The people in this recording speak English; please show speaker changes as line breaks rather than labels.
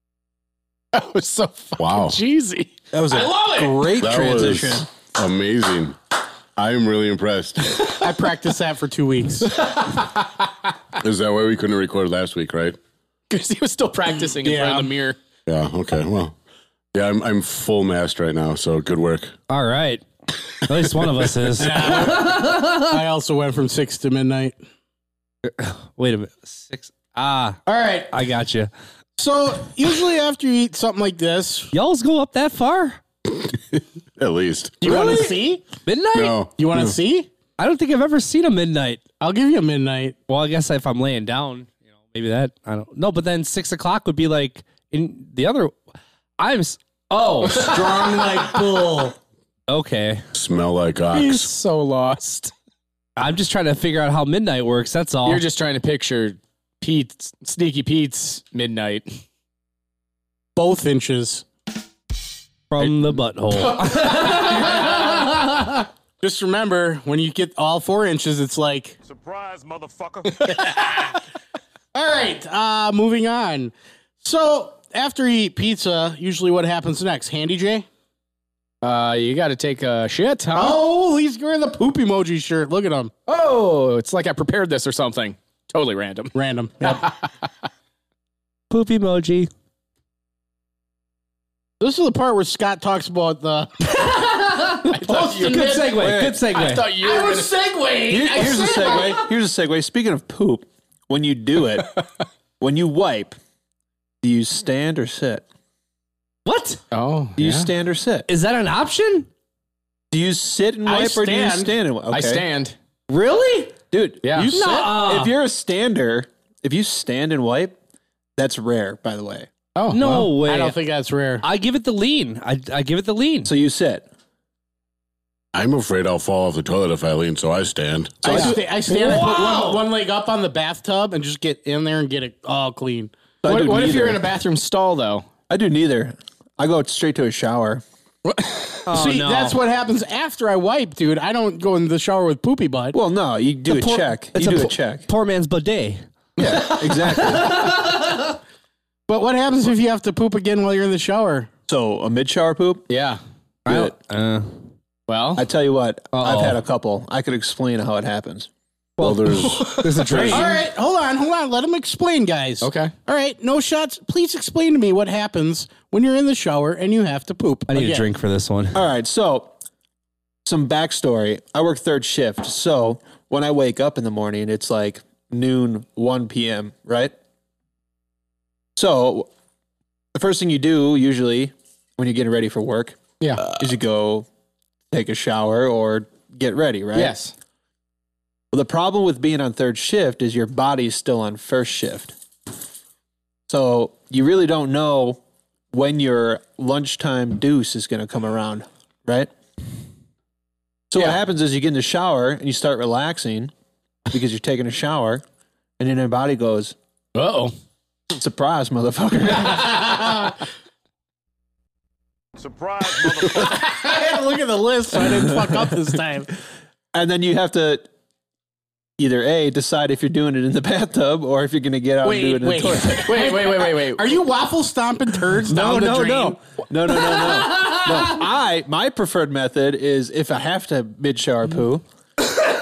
That was so fucking
Wow.
cheesy.
That was a
love it.
great
That
transition.
was amazing. I am really impressed.
I practiced that for two weeks.
Is that why we couldn't record last week, right?
Because he was still practicing in front of the mirror.
Yeah. Okay. Well. Yeah, I'm I'm full mast right now, so good work.
All right. At least one of us is.
I also went from six to midnight.
Wait a minute. Six. Ah,
All right.
I got you.
So, usually after you eat something like this,
Y'all's go up that far?
At least.
you want to see?
Midnight?
No.
You want to see?
I don't think I've ever seen a midnight.
I'll give you a midnight.
Well, I guess if I'm laying down, you know, maybe that. I don't know. But then six o'clock would be like in the other. I'm. s- Oh,
Strong like bull.
okay.
Smell like
He's
ox.
so lost.
I'm just trying to figure out how midnight works. That's all.
You're just trying to picture Pete's sneaky Pete's midnight.
Both inches.
from the butthole.
Just remember, when you get all four inches, it's like,
Surprise, motherfucker.
all right, uh, moving on. So after you eat pizza, usually what happens next? Handy J?
Uh, you got to take a shit, huh?
Oh, he's wearing the poop emoji shirt. Look at him.
Oh, it's like I prepared this or something. Totally random.
Random. Yep.
Poop emoji.
this is the part where Scott talks about the.
Good segue. Good segue.
I thought you were gonna-
Here- here's a segue. Here's a segue. Speaking of poop, when you do it, when you wipe, do you stand or sit?
what?
Oh,
Do you
yeah.
stand or sit?
Is that an option?
Do you sit and
I
wipe or do you
stand.
stand and wipe?
I stand.
Really?
dude.
Yeah.
you sit.
Uh-uh.
Nuh-uh.
If you're a stander, if you stand and wipe, that's rare, by the way.
Oh
No
well.
way.
I don't think that's rare.
I give it the lean. I, I give it the lean.
So you sit.
I'm afraid I'll fall off the toilet if I lean, so I stand.
I, sta- I stand and put one, one leg up on the bathtub and just get in there and get it all clean.
So I
What,
do
what if
neither.
you're in a bathroom stall though?
I do neither. I go straight to a shower.
See,
no.
that's what happens after I wipe, dude. I don't go in the shower with poopy butt.
Well, no, you do a
Poor-
check.
it's
You do
po-
a check.
Poor man's bidet.
Yeah, exactly.
But what happens if you have to poop again while you're in the shower?
so a mid shower poop.
Yeah.
I don't- uh,
Well,
I tell you what,
Uh-oh.
I've had a couple. I could explain how it happens.
Well, there's
There's a drain.
All right, hold on, hold on. Let him explain, guys.
Okay.
All right, no shots. Please explain to me what happens when you're in the shower and you have to poop.
I need a
Again.
drink for this one.
All right, so some backstory. I work third shift, so when I wake up in the morning, it's like noon, one p.m. Right. So the first thing you do usually when you're getting ready for work,
Yeah.
is you go take a shower or get ready, right?
Yes.
Well, the problem with being on third shift is your body's still on first shift. So you really don't know when your lunchtime deuce is going to come around, right? So what
Yeah.
happens is you get in the shower and you start relaxing because you're taking a shower, and then your body goes,
Uh oh.
surprise, motherfucker.
Surprise, motherfucker.
I had to look at the list so I didn't fuck up this time.
and then you have to either A, decide if you're doing it in the bathtub or if you're going to get out and do it in the toilet.
Wait, wait, wait, wait, wait.
Are you waffle stomping turds down the drain?
no, no, no, no, no, no. I my preferred method is if I have to mid shower poo,